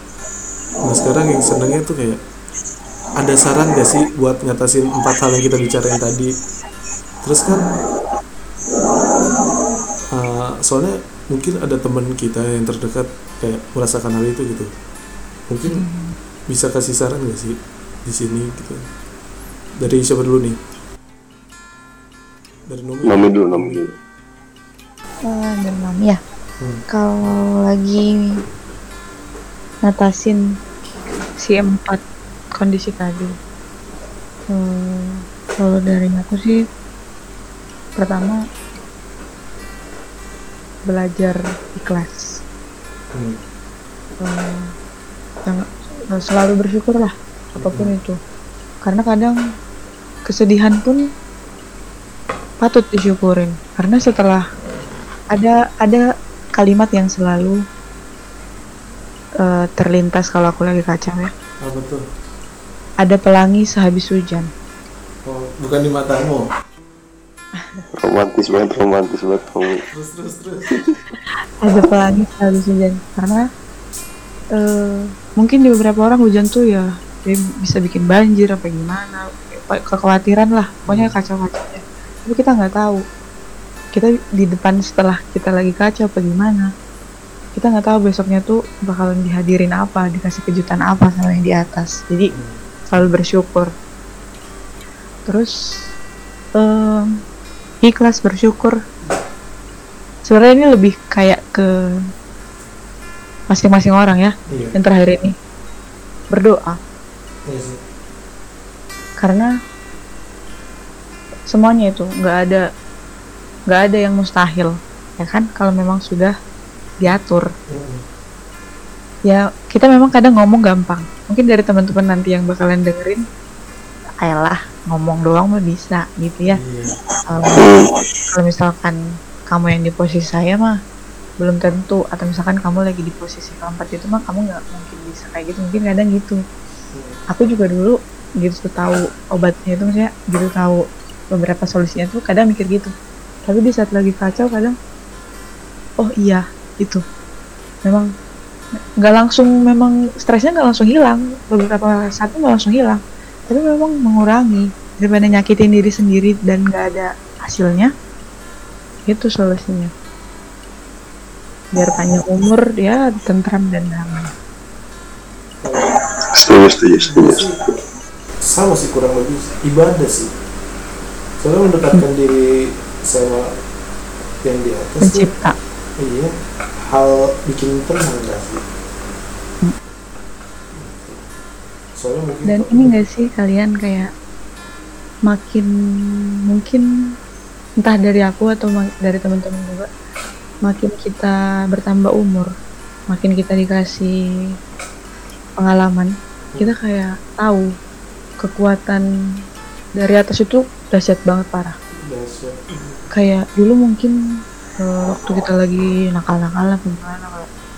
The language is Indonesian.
Nah sekarang yang senengnya tuh kayak ada saran gak sih buat ngatasin empat hal yang kita bicarain tadi? Terus kan uh, soalnya mungkin ada teman kita yang terdekat kayak merasakan hal itu gitu. Mungkin bisa kasih saran gak sih di sini gitu? Dari siapa dulu nih dari Nomi Nomi dulu, Nomi dulu. Eh, dan mami ya Hmm. kalau lagi ngatasin si empat kondisi tadi eh, kalau dari aku sih pertama belajar ikhlas Hmm. Eh, selalu bersyukur lah apa pun itu karena kadang kesedihan pun patut disyukurin. Karena setelah ada ada kalimat yang selalu eh, terlintas kalau aku lagi kacau ya. Apa tuh ada pelangi sehabis hujan. Oh, bukan di matamu? Romantis banget, romantis banget. Terus terus terus. Ada pelangi sehabis hujan. Karena eh, mungkin di beberapa orang hujan tuh ya dia bisa bikin banjir apa gimana. Ke- kekhawatiran lah. Pokoknya kacau-kacau. ya. Tapi kita nggak tahu. Kita di depan setelah kita lagi kacau apa gimana kita nggak tahu besoknya tuh bakalan dihadirin apa dikasih kejutan apa sama yang di atas. Jadi selalu bersyukur. Terus em, ikhlas bersyukur. Sebenarnya ini lebih kayak ke masing-masing orang ya iya. yang terakhir ini. Berdoa. Iya karena semuanya itu. Nggak ada nggak ada yang mustahil ya kan? Kalau memang sudah diatur. Ya kita memang kadang ngomong gampang. Mungkin dari teman-teman nanti yang bakalan dengerin ayolah ngomong doang mah bisa gitu ya. Iya kalau kalau misalkan kamu yang di posisi saya mah belum tentu. Atau misalkan kamu lagi di posisi keempat itu mah kamu nggak mungkin bisa kayak gitu. Mungkin kadang gitu. Aku juga dulu gitu tahu obatnya itu maksudnya gitu tahu beberapa solusinya tuh kadang mikir gitu. Tapi di saat lagi kacau kadang oh iya itu. Memang nggak langsung memang stresnya nggak langsung hilang. Beberapa saat nggak langsung hilang. Tapi memang mengurangi. Daripada nyakitin diri sendiri dan nggak ada hasilnya itu solusinya. Biar panjang umur ya tentram dan damai. Setuju, setuju, setuju. sama sih kurang lebih. Ibadah sih soalnya mendekatkan diri sama yang di atas tuh, pencipta iya hal bikin tenang gak sih? Soalnya mungkin dan ini gak sih kalian kayak makin mungkin entah dari aku atau dari teman-teman juga makin kita bertambah umur makin kita dikasih pengalaman kita kayak tahu kekuatan dari atas itu dahsyat banget parah. Dahsyat. Kayak dulu mungkin eh, waktu kita lagi nakal-nakal apa gimana kayak